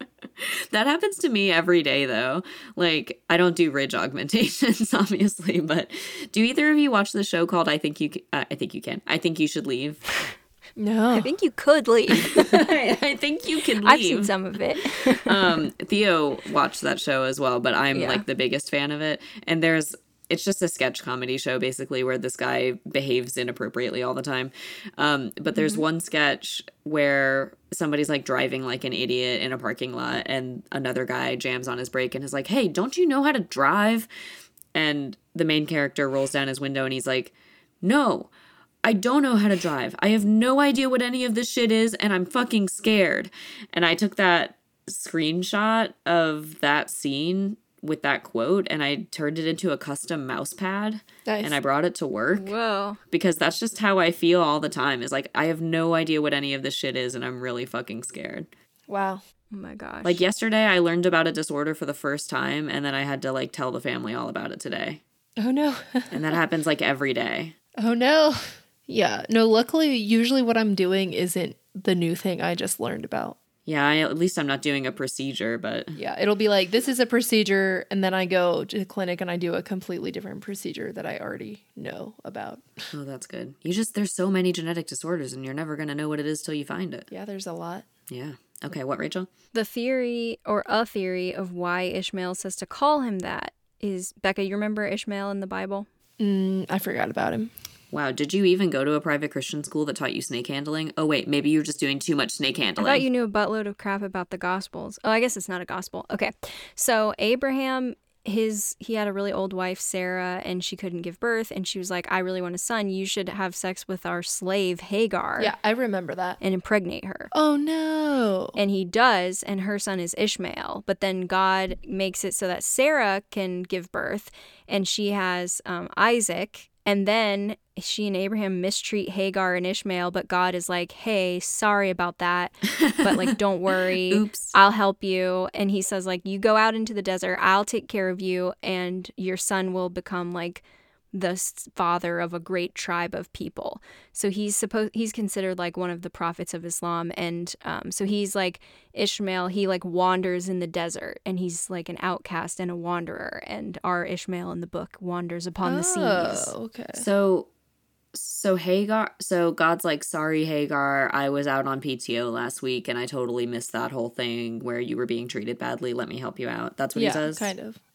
that happens to me every day, though. Like, I don't do ridge augmentations, obviously, but do either of you watch the show called I Think You, C- uh, I Think You Can? I Think You Should Leave. no, I think you could leave. I, I think you can leave. I've seen some of it. um theo watched that show as well but i'm like the biggest fan of it and there's it's just a sketch comedy show basically where this guy behaves inappropriately all the time um but there's one sketch where somebody's like driving like an idiot in a parking lot and another guy jams on his brake and is like hey don't you know how to drive and the main character rolls down his window and he's like no I don't know how to drive. I have no idea what any of this shit is, and I'm fucking scared. And I took that screenshot of that scene with that quote and I turned it into a custom mouse pad Nice. and I brought it to work Whoa. because that's just how I feel all the time is like I have no idea what any of this shit is and I'm really fucking scared. wow, Oh my gosh. Like yesterday I learned about a disorder for the first time and then I had to like tell the family all about it today. oh no, And that happens like every day. oh no, yeah, no. Luckily, usually what I'm doing isn't the new thing I just learned about. Yeah, I, at least I'm not doing a procedure, but Yeah, it'll be like this is a procedure, and then I go to the clinic and I do a completely different procedure that I already know about. oh, that's good. You just there's so many genetic disorders and you're never going to know what it is till you find it. Yeah, there's a lot. Yeah. Okay, what Rachel? the theory or a theory of why Ishmael says to call him that is Becca, you remember Ishmael in the Bible? Mm, I forgot about him. Wow, did you even go to a private Christian school that taught you snake handling? Oh, wait, maybe you were just doing too much snake I handling. thought you knew a buttload of crap about the gospels. Oh, I guess it's not a gospel. Okay. So Abraham his he had a really old wife Sarah and she couldn't give birth and she was like I really want a son you should have sex with our slave Hagar Yeah, I remember that. and impregnate her Oh no. and he does and her son is Ishmael but then God makes it so that Sarah can give birth and she has um, Isaac and then she and Abraham mistreat Hagar and Ishmael but God is like hey sorry about that but like don't worry Uh, Oops. I'll help you. And he says, like, you go out into the desert, I'll take care of you, and your son will become like the s- father of a great tribe of people. So he's supposed he's considered like one of the prophets of Islam, and um, so he's like Ishmael. He like wanders in the desert, and he's like an outcast and a wanderer. And our Ishmael in the book wanders upon the seas. Oh, okay. So, so Hagar, so God's like, sorry, Hagar, I was out on PTO last week and I totally missed that whole thing where you were being treated badly. Let me help you out. That's what yeah, he says. kind of.